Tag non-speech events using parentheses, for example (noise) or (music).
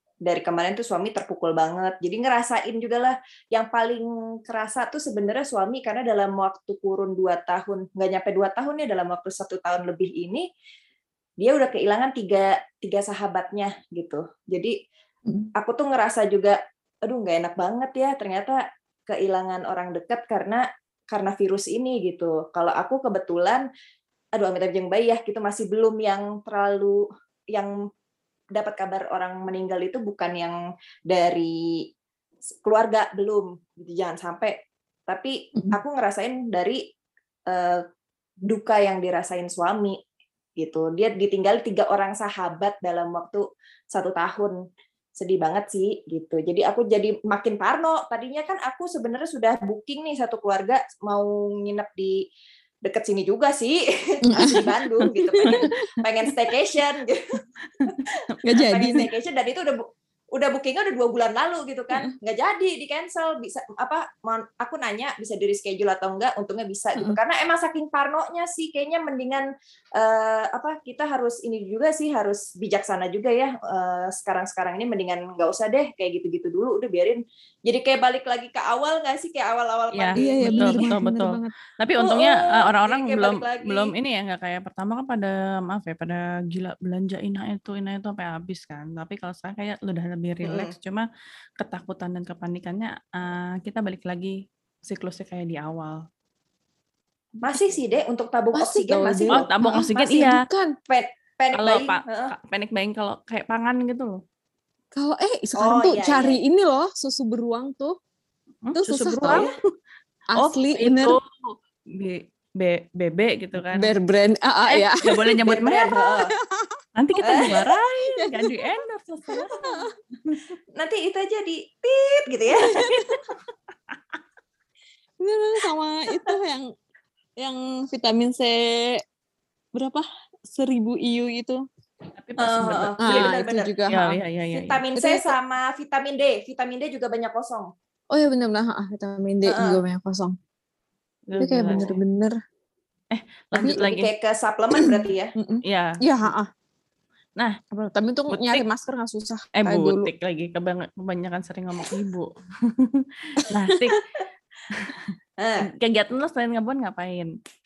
dari kemarin tuh suami terpukul banget jadi ngerasain juga lah yang paling kerasa tuh sebenarnya suami karena dalam waktu kurun dua tahun nggak nyampe dua tahun ya dalam waktu satu tahun lebih ini dia udah kehilangan tiga tiga sahabatnya gitu jadi hmm. aku tuh ngerasa juga aduh nggak enak banget ya ternyata kehilangan orang dekat karena karena virus ini gitu. Kalau aku kebetulan, aduh amit yang bayi ya, gitu masih belum yang terlalu yang dapat kabar orang meninggal itu bukan yang dari keluarga belum, gitu jangan sampai. Tapi aku ngerasain dari uh, duka yang dirasain suami gitu. Dia ditinggal tiga orang sahabat dalam waktu satu tahun sedih banget sih gitu. Jadi aku jadi makin parno. Tadinya kan aku sebenarnya sudah booking nih satu keluarga mau nginep di deket sini juga sih (laughs) di Bandung gitu pengen pengen staycation gitu. Gak jadi pengen staycation dan itu udah udah bookingnya udah dua bulan lalu gitu kan. Nggak jadi di cancel bisa apa aku nanya bisa di reschedule atau enggak untungnya bisa gitu. Karena emang saking parnonya sih kayaknya mendingan uh, apa kita harus ini juga sih harus bijaksana juga ya. Uh, sekarang sekarang ini mendingan nggak usah deh kayak gitu gitu dulu udah biarin. Jadi kayak balik lagi ke awal nggak sih kayak awal awal ya, iya, iya, betul betul betul, betul. tapi untungnya uh, orang-orang belum belum ini ya nggak kayak pertama kan pada maaf ya pada gila belanja ina itu ina itu sampai habis kan. Tapi kalau saya kayak udah lebih rileks hmm. cuma ketakutan dan kepanikannya uh, kita balik lagi siklusnya kayak di awal. Masih sih deh untuk tabung masih oksigen masih oh tabung oksigen masih, iya. bukan. Pen panic kalau pa panic buying kalau kayak pangan gitu loh. Kalau eh sekarang oh, tuh iya, cari iya. ini loh susu beruang tuh. Hmm, tuh susu beruang? asli oh, bener. itu B, BB gitu kan. Bear brand. Ah, ah eh, ya. Gak boleh (laughs) nyebut merek. Nanti kita dimarahin, gak di endorse. Nanti itu aja di tit gitu ya. Ini sama itu yang yang vitamin C berapa? Seribu IU itu. Tapi uh, ah, itu juga. Ya, ya, ya, ya, vitamin C sama vitamin D. Vitamin D juga banyak kosong. Oh ya benar-benar vitamin D uh, juga banyak kosong. Itu kayak bener-bener. Eh, lanjut lagi. Kayak ke suplemen berarti ya? Iya. Iya, heeh. Nah, tapi untuk butik, nyari masker nggak susah. Eh, butik dulu. lagi. Kebanyakan sering ngomong ibu. (laughs) nah, Tik. Kegiatan lo selain ngebon ngapain?